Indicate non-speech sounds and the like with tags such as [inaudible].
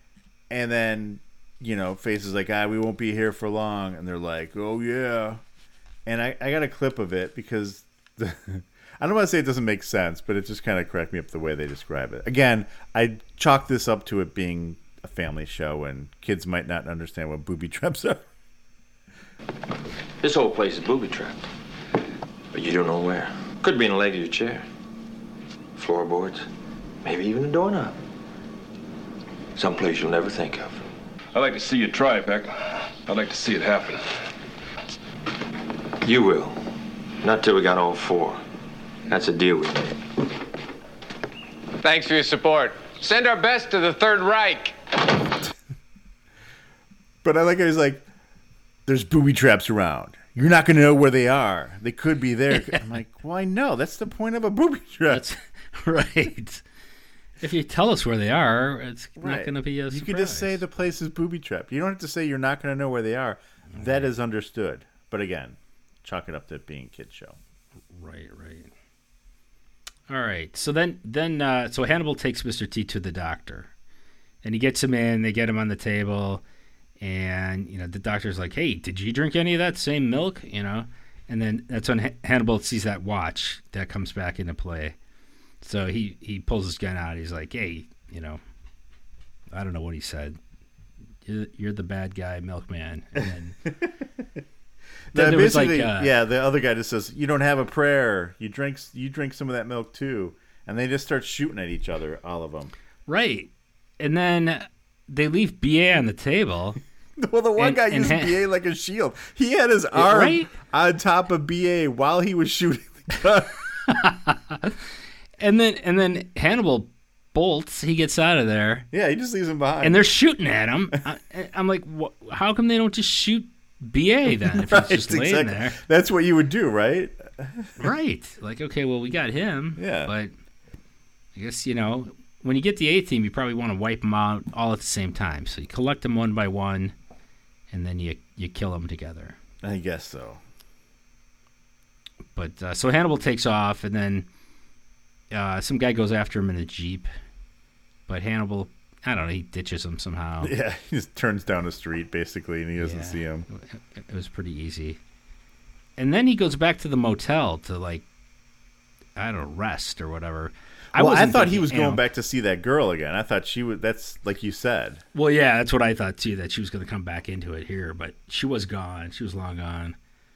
and then you know, Face is like, "Ah, we won't be here for long," and they're like, "Oh yeah," and I I got a clip of it because. The, [laughs] I don't want to say it doesn't make sense, but it just kind of cracked me up the way they describe it. Again, I chalk this up to it being a family show, and kids might not understand what booby [laughs] traps are. This whole place is booby trapped. But you don't know where. Could be in the leg of your chair. Floorboards. Maybe even a doorknob. Someplace you'll never think of. I'd like to see you try it, Beck. I'd like to see it happen. You will. Not till we got all four. That's a deal we made. Thanks for your support. Send our best to the Third Reich. But I like how he's like, "There's booby traps around. You're not going to know where they are. They could be there." [laughs] I'm like, why no? That's the point of a booby trap." That's [laughs] right. If you tell us where they are, it's not going to be a surprise. You could just say the place is booby trapped. You don't have to say you're not going to know where they are. That is understood. But again, chalk it up to being kid show. Right, right. All right. So then, then, uh, so Hannibal takes Mr. T to the doctor, and he gets him in. They get him on the table, and you know the doctor's like, "Hey, did you drink any of that same milk?" You know, and then that's when Ha- Hannibal sees that watch that comes back into play. So he he pulls his gun out. He's like, "Hey, you know, I don't know what he said. You're, you're the bad guy, milkman." And then, [laughs] then was like, basically, uh, yeah, the other guy just says, "You don't have a prayer. You drink, you drink some of that milk too," and they just start shooting at each other, all of them. Right. And then they leave BA on the table. [laughs] Well, the one And- guy and used Ha- BA like a shield. He had his arm right? on top of BA while he was shooting the gun. [laughs] And then and then Hannibal bolts. He gets out of there. yeah, he just leaves him behind. And they're shooting at him. [laughs] I, I'm like, wh- how come they don't just shoot BA then if Right, he's just laying exactly. there? That's what you would do, right? Right. Like, okay, well, we got him. Yeah. But I guess, you know, when you get the A team, you probably want to wipe them out all at the same time. So you collect them one by one, and then you, you kill them together. I guess so. But uh, so Hannibal takes off, and then uh, some guy goes after him in a jeep. But Hannibal, I don't know, he ditches him somehow. [laughs] Yeah, he just turns down the street basically, and he doesn't Yeah. see him. It, it was pretty easy. And then he goes back to the motel to like, I don't know, rest or whatever. Well, I thought he was going know- back to see that girl again. I thought she was. That's like you said. Well, yeah, that's what I thought too. That she was going to come back into it here, but she was gone. She was long gone.